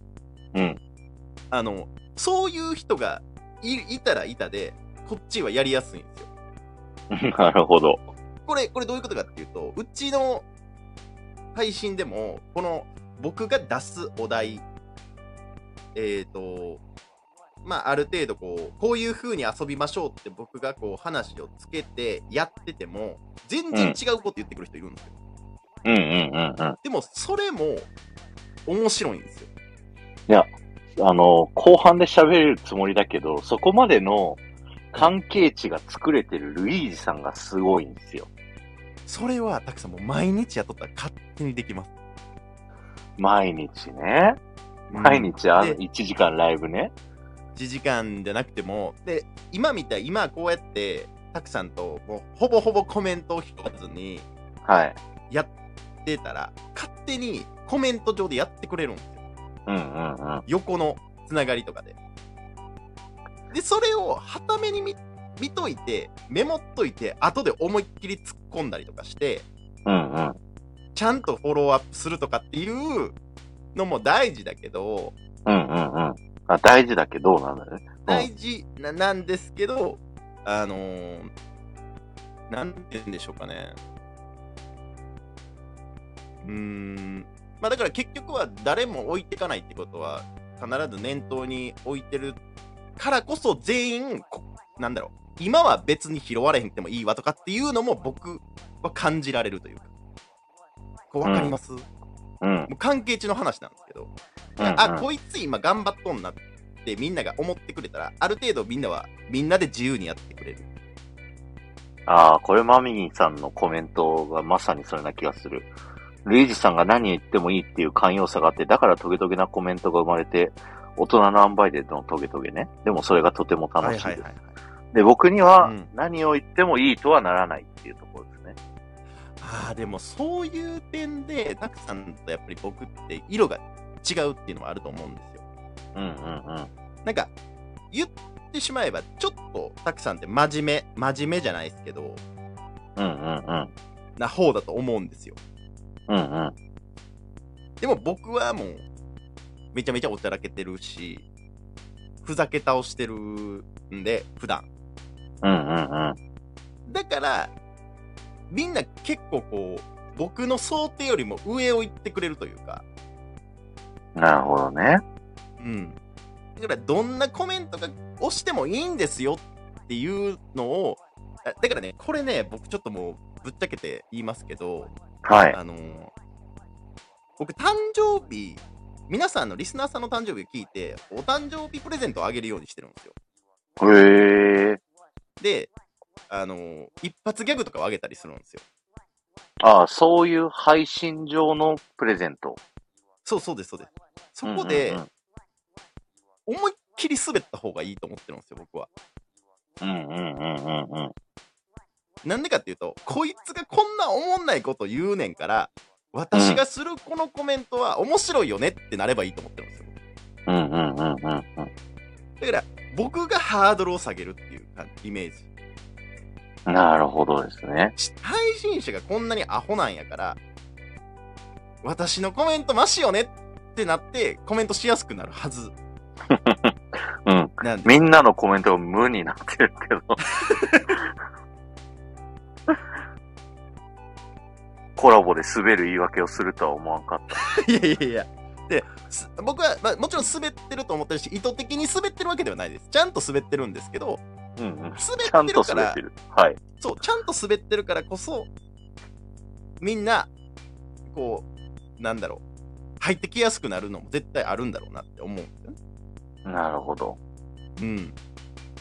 うん。あの、そういう人がいいたらいたで、こっちはやりやすいんですよ。なるほど。これ、これどういうことかっていうと、うちの配信でも、この僕が出すお題、えっ、と、まあ、ある程度こう、こういう風に遊びましょうって僕がこう話をつけてやってても、全然違うこと言ってくる人いるんですよ。うんうんうんうん。でも、それも面白いんですよ。あの、後半で喋れるつもりだけど、そこまでの関係値が作れてるルイージさんがすごいんですよ。それはたくさんもう毎日やっとったら勝手にできます。毎日ね。毎日あので1時間ライブね。 1時間じゃなくてもで今みたい今こうやってたくさんともうほぼほぼコメントを引かずにはい。やってたら勝手にコメント上でやってくれるんですようんうんうん。横のつながりとかででそれをはために見見といてメモっといて後で思いっきり突っ込んだりとかしてうんうん。ちゃんとフォローアップするとかっていうのも大事だけどうんうんうん。あ大事だけど、なんだね。大事ななんですけど、あのー、なんて言うんでしょうかね。うーん、まあだから結局は誰も置いてかないってことは、必ず念頭に置いてるからこそ、全員こ、なんだろう、今は別に拾われへんくてもいいわとかっていうのも僕は感じられるというか。こう分かります、もうん。うんう関係値の話なんですけど。うんあこいつ今頑張っとんなってみんなが思ってくれたらある程度みんなはみんなで自由にやってくれるああ、これマミーさんのコメントがまさにそれな気がする。ルイージさんが何言ってもいいっていう寛容さがあって、だからトゲトゲなコメントが生まれて、大人の塩梅でのトゲトゲね。でもそれがとても楽しいです。はいはいはいで、僕にはうん何を言ってもいいとはならないっていうところですね。あーでもそういう点でたくさんとやっぱり僕って色が違うっていうのはあると思うんですようんうんうん。なんか言ってしまえばちょっとたくさんって真面目真面目じゃないですけどうんうんうん。な方だと思うんですようんうん。でも僕はもうめちゃめちゃおちゃらけてるしふざけ倒してるんで普段うんうんうん。だから、みんな結構こう、僕の想定よりも上を行ってくれるというか、なるほどね。うん。だから、どんなコメントが押してもいいんですよっていうのを、あだからね、これね、僕ちょっともう、ぶっちゃけて言いますけど、はい。あのー僕、誕生日、皆さんのリスナーさんの誕生日を聞いて、お誕生日プレゼントをあげるようにしてるんですよ。へえ。で、あのー一発ギャグとかをあげたりするんですよ。ああ、そういう配信上のプレゼント。そうそうです、そうです。そこで、思いっきり滑った方がいいと思ってるんですよ、僕は。うんうんうんうんうんうん。なんでかっていうと、こいつがこんなおもんないこと言うねんから、私がするこのコメントは面白いよねってなればいいと思ってるんですよ。うんうんうんうんうん。だから、僕がハードルを下げるっていう感じイメージ。なるほどですね。し配信者がこんなにアホなんやから、私のコメントマシよねってなって、コメントしやすくなるはずうん。なんで。みんなのコメントが無になってる けど。コラボで滑る言い訳をするとは思わんかっ いやいやいや。で、す僕は、まあ、もちろん滑ってると思ってるし、意図的に滑ってるわけではないです。ちゃんと滑ってるんですけど、た。うんうん。ちゃ滑っんてとるか滑っらて、る。はい。そう、ちゃんと滑ってるからこそ、みんな、こう、なんだろう、入ってきやすくなるのも絶対あるんだろうなって思うんですよね。なるほど。うん。